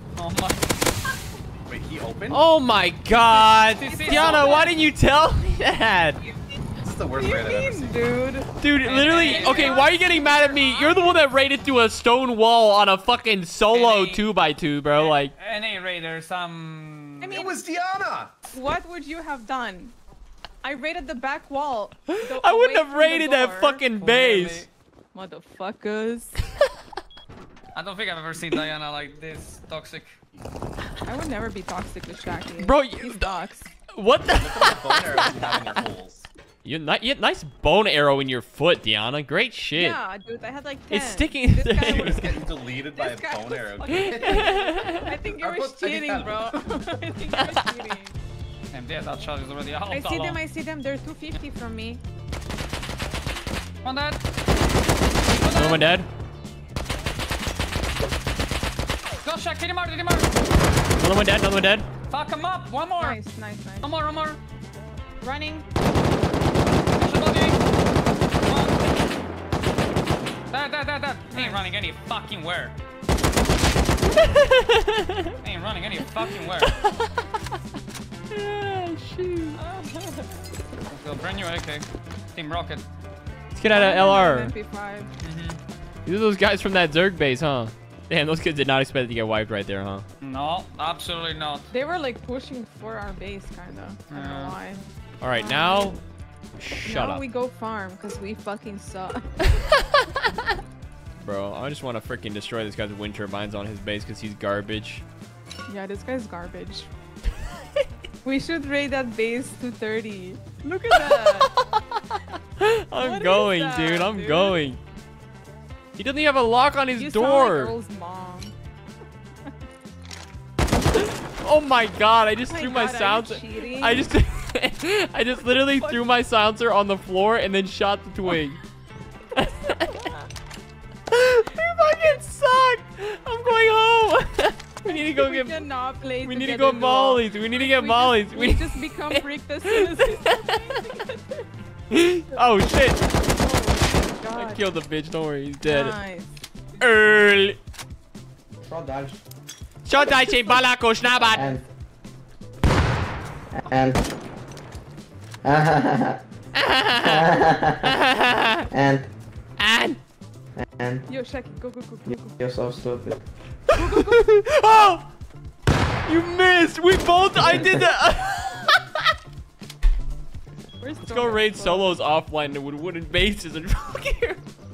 oh my. Wait, he opened? Oh my god. This is- Diana, why didn't you tell me that? This is the worst What do raid I've you ever mean, seen. dude? Dude, literally, okay, why are you getting mad at me? You're the one that raided through a stone wall on a fucking solo Hey. 2x2, bro. Like, NA Raiders, um. I mean, It was Diana! what would you have done? I raided the back wall. the- I wouldn't have raided that fucking base. Motherfuckers. I don't think I've ever seen Diana like this toxic. I would never be toxic with Shaggy. Bro, you- He's dogs. What the? The bone arrows you have in your holes. You ni- you- nice bone arrow in your foot, Diana. Great shit. Yeah, dude, I had like 10. It's sticking This guy was Getting deleted by a bone arrow. I think you were both- cheating, bro. I think you were cheating. And yeah, that shot is already out. I see them, I see them. They're 250 from me. On, Dad. Another one dead. Go, Shaq. Hit him out. Hit him out. Another one dead. Another one dead. Fuck him up. One more. Nice, nice, nice. One more. One more. Running. Should body. One. Dad, dad, dad, dad. Ain't running any fucking where. Ain't running any fucking where. Yeah, shoot. Go brand new AK. Team Rocket. Let's get out of LR. MP5. Mm-hmm. These are those guys from that Zerg base, huh? Damn, those kids did not expect to get wiped right there, huh? No, absolutely not. They were like pushing for our base, kind of. I don't know why. All right, now, um, shut now up, we go farm because we fucking suck. bro. I just want to freaking destroy this guy's wind turbines on his base because he's garbage. yeah, this guy's garbage. we should raid that base to 30. Look at that. I'm What going, that, dude. I'm dude? going. He doesn't even have a lock on his you like door. Oh my god! I just Oh my threw my God, silencer. I just, I just literally threw my silencer on the floor and then shot the oh. twig. you fucking suck! I'm going home. we need to go we get. cannot play We need to go bro. mollies. We need to get We mollies. Just, We we just become freaked as soon as we start playing together. oh shit! Oh I killed the bitch. Don't worry, he's dead. Nice. Earl. Saudades. Saudade, balaco, schnabat. And. And. and. And. And. Yo, Shacky, go, go, go, go, go. You're so stupid. oh! You missed! We both. I did that. Let's go raid solos offline with wooden bases and fucking.